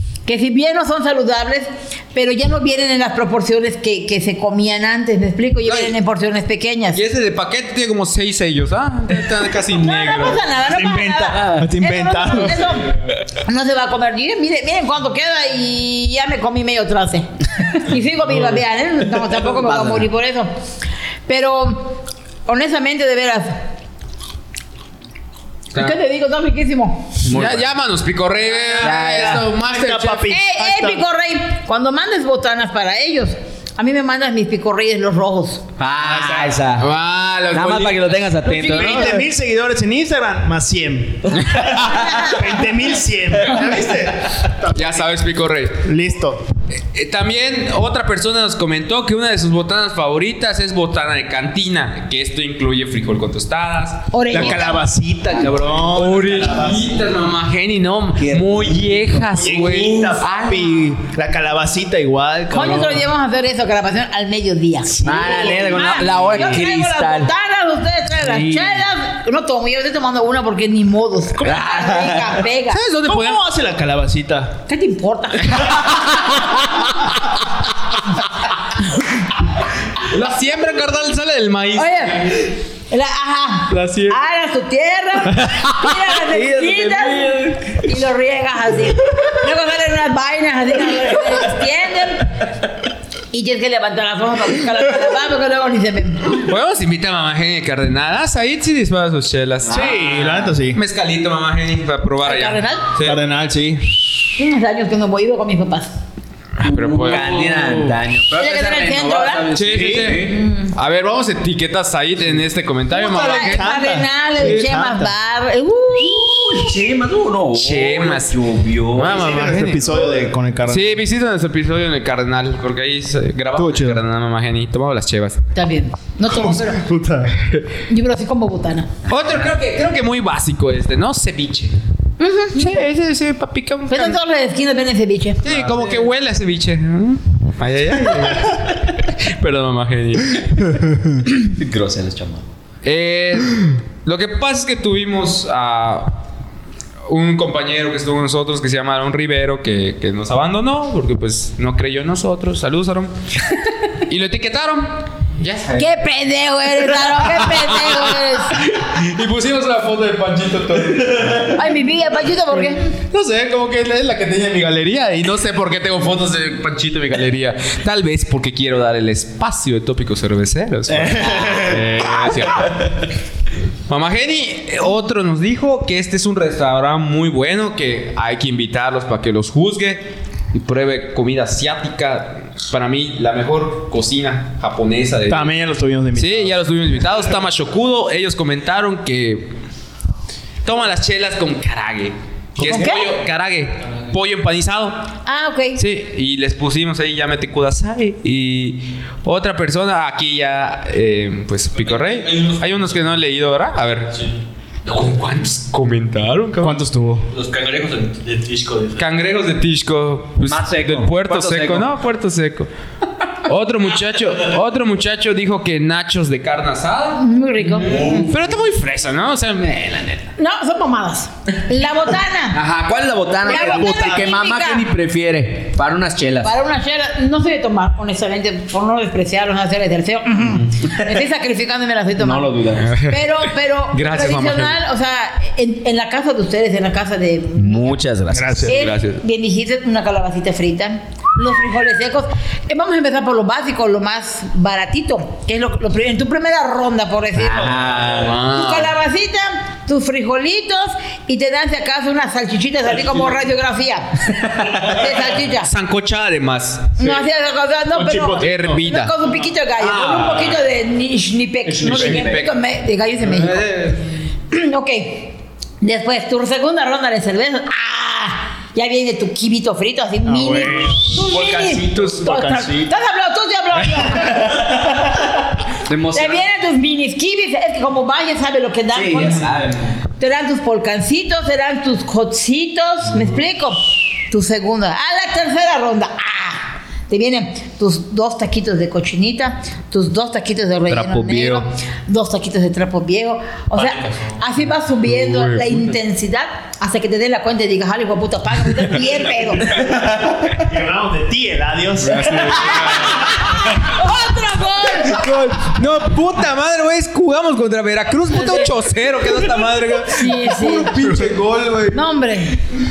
que si bien no son saludables, pero ya no vienen en las proporciones que, que se comían antes, ¿me explico? Ya No, y- vienen en porciones pequeñas. Y ese de paquete tiene como seis sellos. Ah, está casi No, no negro. pasa nada, no Te pasa inventa- nada. te Eso no- inventaron. Eso, no se va a comer. Miren, miren, miren cuánto queda y ya me comí medio trace. y sigo viva, vean, ¿eh? No, tampoco me voy a morir por eso. Pero, honestamente, de veras, Está- ¿qué te digo? Está riquísimo. Ya, llámanos, Pico Rey. Ya, ya. Esto, está, Masterchef. papi. ¡Ey, Ahí ey, está. picorrey! eh, Cuando mandes botanas para ellos, a mí me mandas mis picorreyes los rojos. Ah, esa. Ah, los Nada más boli- para que lo tengas atento. ¿no? 20 mil seguidores en Instagram, más 100. 20 mil 100. ¿Ya viste? Este Ya sabes, Pico Rey. Listo. Eh, También otra persona nos comentó que una de sus botanas favoritas es botana de cantina, que esto incluye frijol con tostadas, Orejita. la calabacita, cabrón, orejitas, mamá Jenny, no, Qué mollejas, güey. Viejita, papi. La calabacita igual. Coño, cabrón. otro día vamos a hacer eso, grabación al mediodía. Ah, neta, con la, Ah, la hora yo traigo las cristal. botanas, ustedes traen Sí. las chelas. No tomo, yo estoy tomando una porque ni modos. Pega, pega. ¿Sabes dónde ¿Cómo podemos? hace la calabacita? ¿Qué te importa? La siembra, carnal, sale del maíz. Oye, la, ajá. La siembra. Ara su tierra, tira las semillitas y lo riegas así. Luego salen unas vainas así, que se extienden. Y tienes que levantar las hojas para buscar la calabaza porque luego ni se ven. Podemos invitar a mamá Jenny cardenadas, ahí sí dispara sus chelas. Sí, la neta sí. Mezcalito, mamá Jenny, para probar ¿Al allá. cardenal? Sí. Cardenal, sí. Tienes años que no voy iba con mis papás. Ah, Pero pues. Cantina de antaño. Pero Tiene que esa estar en el centro, renovada, ¿verdad? ¿sabes? Sí, sí, sí. A ver, vamos a etiquetar a Said en este comentario, mamá Para Jenny. el chanta. cardenal, Sí, el Chemas chanta. Bar. Uh, Uy, Chemas, no, no. Chemas. llovió. Ah, Mamá, Sí, mamá este Jenny. episodio de con el cardenal. Sí, visita nuestro episodio en el Cardenal, porque ahí se- grabamos el Cardenal Mamá Jenny. Tomamos las chevas. está bien. No tomo, pero Puta. yo creo así como botana. Otro, creo que, creo que muy básico este, ¿no? Ceviche. Sí, ese, ese, papi, como, Pero en todas las esquinas ven ese biche. sí, como que huele a ceviche. ¿no? Ay, ay, ay. Perdón, Mamá Jenny. Grosera los chamas. Eh, lo que pasa es que tuvimos a un compañero que estuvo con nosotros que se llama Aaron Rivero que, que nos abandonó porque pues no creyó en nosotros. Saludos, Aaron. y lo etiquetaron. Ya sabes. ¡Qué pendejo eres, Taro! ¡Qué pendejo eres! Y pusimos la foto de Panchito todo. Ay, mi vida, Pachito, ¿por qué? No sé, como que es la que tenía en mi galería y no sé por qué tengo fotos de Panchito en mi galería. Tal vez porque quiero dar el espacio de tópicos cerveceros. Eh, es cierto. Mamá Jenny, eh, otro nos dijo que este es un restaurante muy bueno, que hay que invitarlos para que los juzgue y pruebe comida asiática. Para mí, la mejor cocina japonesa de También ya los tuvimos de Sí, ya los tuvimos invitados. Tama Shokudo, ellos comentaron que toma las chelas con karage. Que es ¿Con qué? pollo, karage, pollo empanizado. Ah, ok. Sí, y les pusimos ahí Yamete Kudasai. Y otra persona, aquí ya, eh, pues Pico Rey. Hay unos que no han leído, ¿verdad? A ver. ¿Con cuántos comentaron, cabrón? ¿Cuántos tuvo? Los cangrejos de, de Tisco. dice. Cangrejos de Tishko. pues, Más seco. de Puerto, Puerto seco. Seco. no, Puerto Seco. otro muchacho, otro muchacho dijo que nachos de carne asada. Muy rico. Pero está muy fresa, ¿no? O sea, me- la neta. No, son mamadas. La botana. Ajá, ¿cuál es la botana La que, botana que mamá típica. Kenny prefiere? Para unas chelas. Para una chela, no sé de tomar, honestamente, por no despreciar, no hacer el tercero. Me estoy sacrificando y me la estoy tomando. dudas. Pero, pero, Gracias, mamá. tradicional, o sea, en, en la casa de ustedes, en la casa de. Muchas gracias. Gracias. él, gracias. Bien dijiste, una calabacita frita, los frijoles secos. Eh, vamos a empezar por lo básico, lo más Ah. baratito, que es lo, lo primero, en tu primera ronda, por decirlo. Ah, Tu calabacita, tus frijolitos y te dan si acaso unas salchichitas, así como radiografía. de salchicha. Sancocha además. No hacía esa cosa, no, Con pero. chipotle. Hervida. No, con un piquito de gallo, Ah. con un poquito de ni- shnipek, no Shnipek. de gallo, me- de gallos de México. Eh. ok. Después, tu segunda ronda de cerveza. ¡Ah! Ya viene tu quibito frito, así mini. Ah, bueno. Tu mini. Volcancitos, Tu- volcancitos. Estás hablando, tú te hablas. Te vienen tus minis kibis, es que como vaya sabe lo que dan. Sí, ya Bueno, saben. te dan tus polcancitos, te dan tus hotcitos, ¿me explico? Tu segunda. A la tercera ronda. ¡Ah! Te vienen tus dos taquitos de cochinita, tus dos taquitos de relleno Trapo negro, viejo. dos taquitos de trapo viejo. O sea, así va subiendo la intensidad hasta que te des la cuenta y digas, ¡ay, hijo de puta, paga! bien pedo! Hablamos de ti, el adiós. ¡Otro gol! No, puta madre, güey. Jugamos contra Veracruz, puta 8-0. Quedó esta madre, güey. Sí, sí. Puro pinche gol, güey. No, hombre.